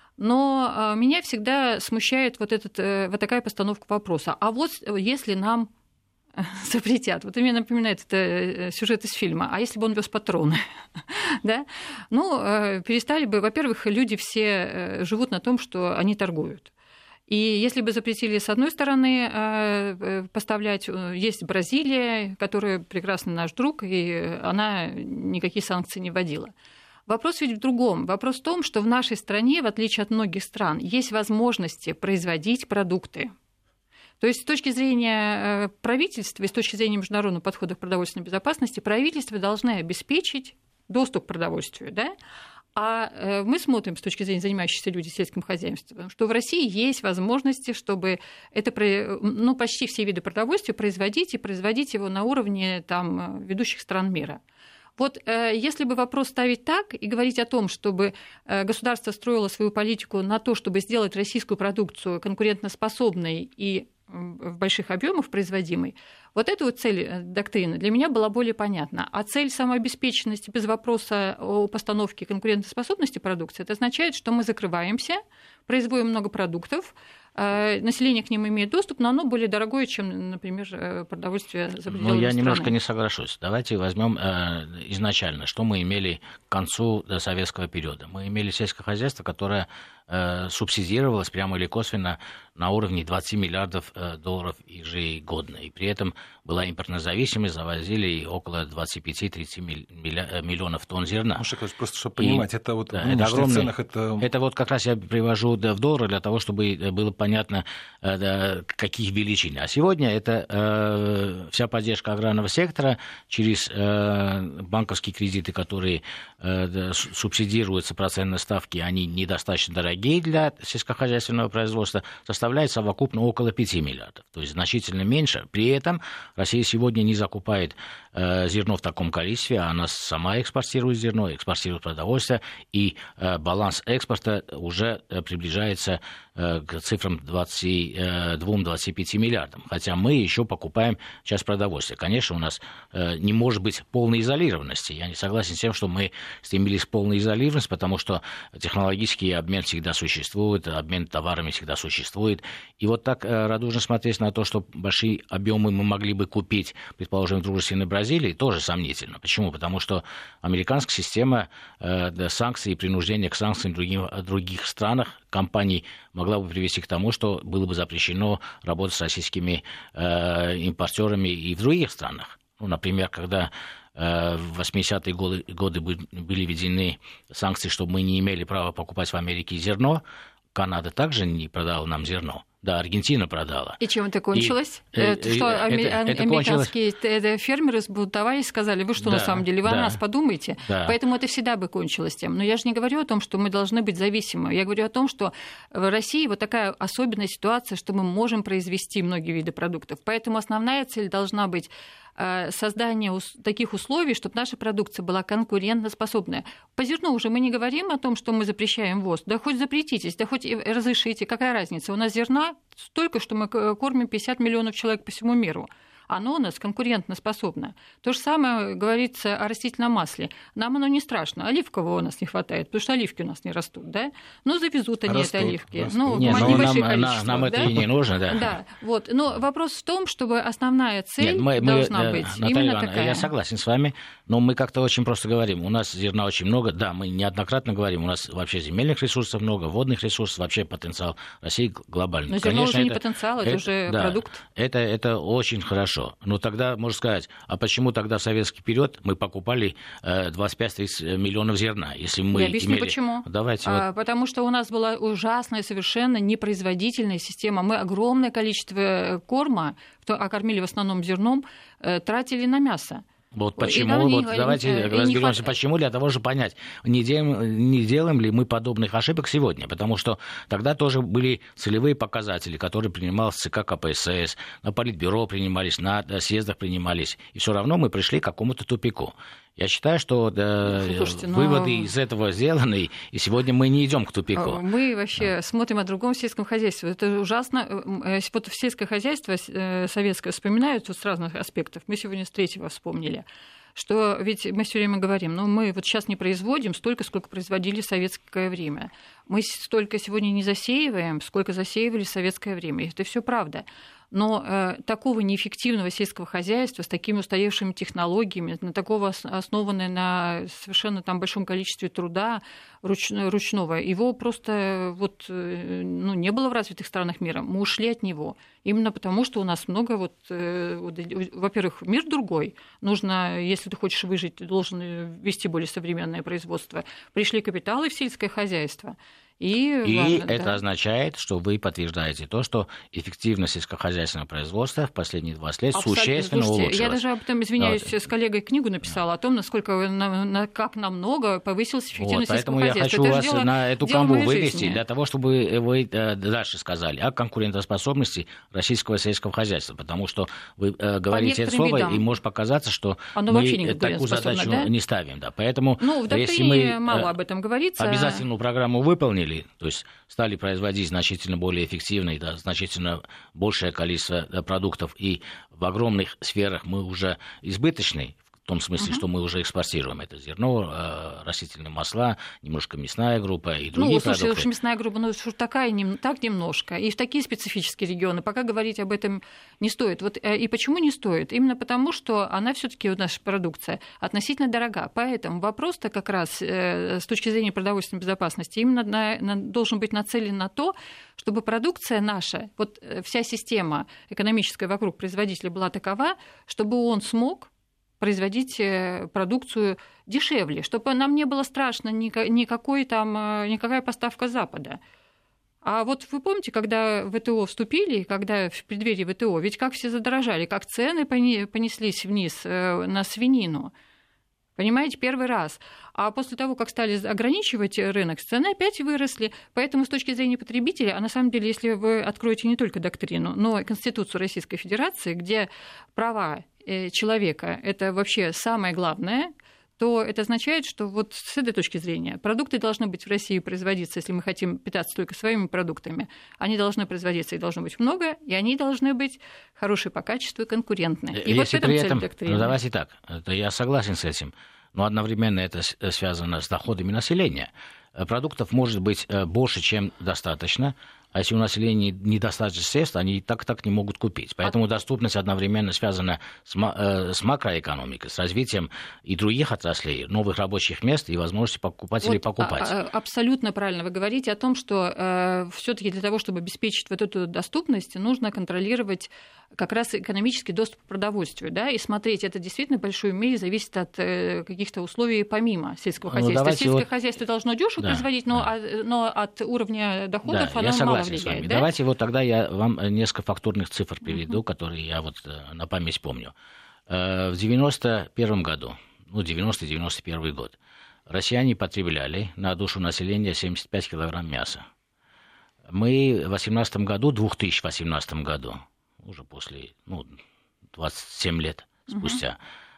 Но а, меня всегда смущает вот, этот, э, вот такая постановка вопроса. А вот если нам запретят. Вот мне напоминает это э, сюжет из фильма. А если бы он вез патроны? да? Ну, э, перестали бы, во-первых, люди все живут на том, что они торгуют. И если бы запретили с одной стороны поставлять, есть Бразилия, которая прекрасный наш друг, и она никакие санкции не вводила. Вопрос ведь в другом. Вопрос в том, что в нашей стране, в отличие от многих стран, есть возможности производить продукты. То есть с точки зрения э, правительства и с точки зрения международного подхода к продовольственной безопасности, правительство должны обеспечить доступ к продовольствию. Да? А э, мы смотрим с точки зрения занимающихся людей сельским хозяйством, что в России есть возможности, чтобы это, ну, почти все виды продовольствия производить и производить его на уровне там, ведущих стран мира. Вот э, если бы вопрос ставить так и говорить о том, чтобы э, государство строило свою политику на то, чтобы сделать российскую продукцию конкурентоспособной и в больших объемах производимой, вот эта вот цель э, доктрины для меня была более понятна. А цель самообеспеченности без вопроса о постановке конкурентоспособности продукции, это означает, что мы закрываемся, производим много продуктов, население к ним имеет доступ, но оно более дорогое, чем, например, э, продовольствие за пределами Ну, я страны. немножко не соглашусь. Давайте возьмем э, изначально, что мы имели к концу советского периода. Мы имели сельское хозяйство, которое э, субсидировалось прямо или косвенно на уровне 20 миллиардов э, долларов ежегодно. И при этом была импортная зависимость, завозили около 25-30 миллионов тонн зерна. Ну, просто чтобы понимать, и, это вот да, это огромный, ценах это... это вот как раз я привожу в доллары для того, чтобы было понятно, э, каких величин. А сегодня это э, вся поддержка аграрного сектора через э, банковские кредиты, которые субсидируются процентные ставки, они недостаточно дорогие для сельскохозяйственного производства, составляет совокупно около 5 миллиардов, то есть значительно меньше. При этом Россия сегодня не закупает зерно в таком количестве, а она сама экспортирует зерно, экспортирует продовольствие, и баланс экспорта уже приближается цифрам 22-25 миллиардам. Хотя мы еще покупаем часть продовольствия. Конечно, у нас э, не может быть полной изолированности. Я не согласен с тем, что мы стремились к полной изолированности, потому что технологический обмен всегда существует, обмен товарами всегда существует. И вот так э, радужно смотреть на то, что большие объемы мы могли бы купить, предположим, в дружественной Бразилии, тоже сомнительно. Почему? Потому что американская система э, санкций и принуждения к санкциям в других странах компаний могла бы привести к тому, что было бы запрещено работать с российскими э, импортерами и в других странах. Ну, например, когда э, в 80-е годы, были введены санкции, чтобы мы не имели права покупать в Америке зерно, Канада также не продала нам зерно. Да, Аргентина продала. И чем это кончилось? И, э, что это, это американские кончилось... фермеры сбунтовались и сказали, вы что да, на самом деле, вы да, о нас подумайте. Да. Поэтому это всегда бы кончилось тем. Но я же не говорю о том, что мы должны быть зависимы. Я говорю о том, что в России вот такая особенная ситуация, что мы можем произвести многие виды продуктов. Поэтому основная цель должна быть Э, создание таких условий, чтобы наша продукция была конкурентоспособная. По зерну уже мы не говорим о том, что мы запрещаем ввоз. Да хоть запретитесь, да хоть разрешите, какая разница. У нас зерна столько, что мы кормим 50 миллионов человек по всему миру. Оно у нас конкурентоспособно. То же самое говорится о растительном масле. Нам оно не страшно. Оливкового у нас не хватает, потому что оливки у нас не растут, да? Ну, завезут они Растут, эти оливки. растут. Ну, Нет, ну, небольшие нам, количества, нам да? это и не нужно, да. Да, вот. Но вопрос в том, чтобы основная цель Нет, мы, мы, должна э, быть Наталья именно Ивановна, такая. Я согласен с вами, но мы как-то очень просто говорим. У нас зерна очень много, да, мы неоднократно говорим, у нас вообще земельных ресурсов много, водных ресурсов, вообще потенциал России глобальный. Но зерно Конечно, уже не потенциал, это уже да, продукт. Это, это очень хорошо. Но тогда можно сказать, а почему тогда в советский период мы покупали э, 25-30 миллионов зерна, если мы Я объясню, имели... почему. Давайте А, вот... Потому что у нас была ужасная, совершенно непроизводительная система. Мы огромное количество э, корма, а кормили в основном зерном, э, тратили на мясо. Вот почему, не- вот давайте э, и не разберемся, хват- почему, для того, чтобы понять, не делаем, не делаем ли мы подобных ошибок сегодня, потому что тогда тоже были целевые показатели, которые принималось ЦК КПСС, на Политбюро принимались, на съездах принимались, и все равно мы пришли к какому-то тупику. Я считаю, что э, Слушайте, но- выводы из этого сделаны, и сегодня мы не идем к тупику. А, Мы вообще смотрим о другом сельском хозяйстве. Это ужасно. Э, Если вот сельское хозяйство э, советское вспоминают вот с разных аспектов, мы сегодня с третьего вспомнили, что ведь мы все время говорим, ну мы вот сейчас не производим столько, сколько производили в советское время. Мы столько сегодня не засеиваем, сколько засеивали в советское время. Это все правда. Но э, такого неэффективного сельского хозяйства с такими устаревшими технологиями, на такого ос- основанное на совершенно там большом количестве труда руч- ручного, его просто вот, э, ну, не было в развитых странах мира. Мы ушли от него. Именно потому, что у нас много вот, э, э, во-первых, мир другой. Нужно, если ты хочешь выжить, должен э, вести более современное производство. Пришли капиталы в сельское хозяйство. И, И ладно, это да. означает, что вы подтверждаете то, что эффективность сельскохозяйственного производства в последние 20 лет Абсолютно. существенно Слушайте, улучшилась. Я даже об этом, извиняюсь, Вот. с коллегой книгу написала о том, насколько на- на- как намного повысилась Вот, эффективность поэтому сельского я хочу Это вас дело- на эту камбу вывести, жизни. для того, чтобы вы э, дальше сказали о конкурентоспособности российского сельского хозяйства, потому что вы э, говорите это слово, видам. и может показаться, что Оно мы не э, такую задачу да? не ставим. Да. Поэтому Ну, в если доктрине мы мало э, об этом говорится. обязательную программу выполнили, то есть стали производить значительно более эффективно и да, значительно большее количество да, продуктов, и в огромных сферах мы уже избыточны, в том смысле, что мы уже экспортируем это зерно, э, растительные масла, немножко мясная группа и другие Ну, слушай, продукты. уж мясная группа, ну, уж такая, нем- так немножко. И в такие специфические регионы пока говорить об этом не стоит. Вот, э, и почему не стоит? Именно потому, что она все таки наша продукция, относительно дорога. Поэтому вопрос-то как раз э, с точки зрения продовольственной безопасности именно на- на- должен быть нацелен на то, чтобы продукция наша, вот э, вся система экономическая вокруг производителя была такова, чтобы он смог производить э, продукцию дешевле, чтобы нам не было страшно ника- никакой там, э, никакая поставка Запада. А вот вы помните, когда ВТО вступили, когда в преддверии ВТО, ведь как все задорожали, как цены понеслись вниз э, на свинину. Понимаете, первый раз. А после того, как стали ограничивать рынок, цены опять выросли. Поэтому с точки зрения потребителя, а на самом деле, если вы откроете не только доктрину, но и Конституцию Российской Федерации, где права человека – это вообще самое главное, то это означает, что вот с этой точки зрения продукты должны быть в России производиться, если мы хотим питаться только своими продуктами, они должны производиться и должно быть много, и они должны быть хорошие по качеству и конкурентные. И вот в Если этом при цель этом, доктрины. ну давайте так, это я согласен с этим, но одновременно это с- связано с доходами населения. Э, Продуктов может быть э, больше, чем достаточно, а если у населения недостаточно средств, они и так так не могут купить. Поэтому доступность одновременно связана с, э, с макроэкономикой, с развитием и других отраслей, новых рабочих мест и возможности покупателей Вот, покупать. а- а- абсолютно правильно. Вы говорите о том, что все-таки для того, чтобы обеспечить вот эту доступность, нужно контролировать как раз экономический доступ к продовольствию, да, и смотреть, это действительно в большой мере зависит от э, каких-то условий помимо сельского Ну, хозяйства. Сельское вот- хозяйство должно дешево Да, производить, но, да. а- но от уровня доходов Да, оно я мало согласен с вами. да? Давайте вот тогда я вам э, несколько фактурных цифр приведу, которые я вот э, на память помню. В 91 году, ну, 90-91 год, россияне потребляли на душу населения 75 килограмм мяса. Мы в 2018 году, 2018 году, уже после, ну, 27 лет спустя,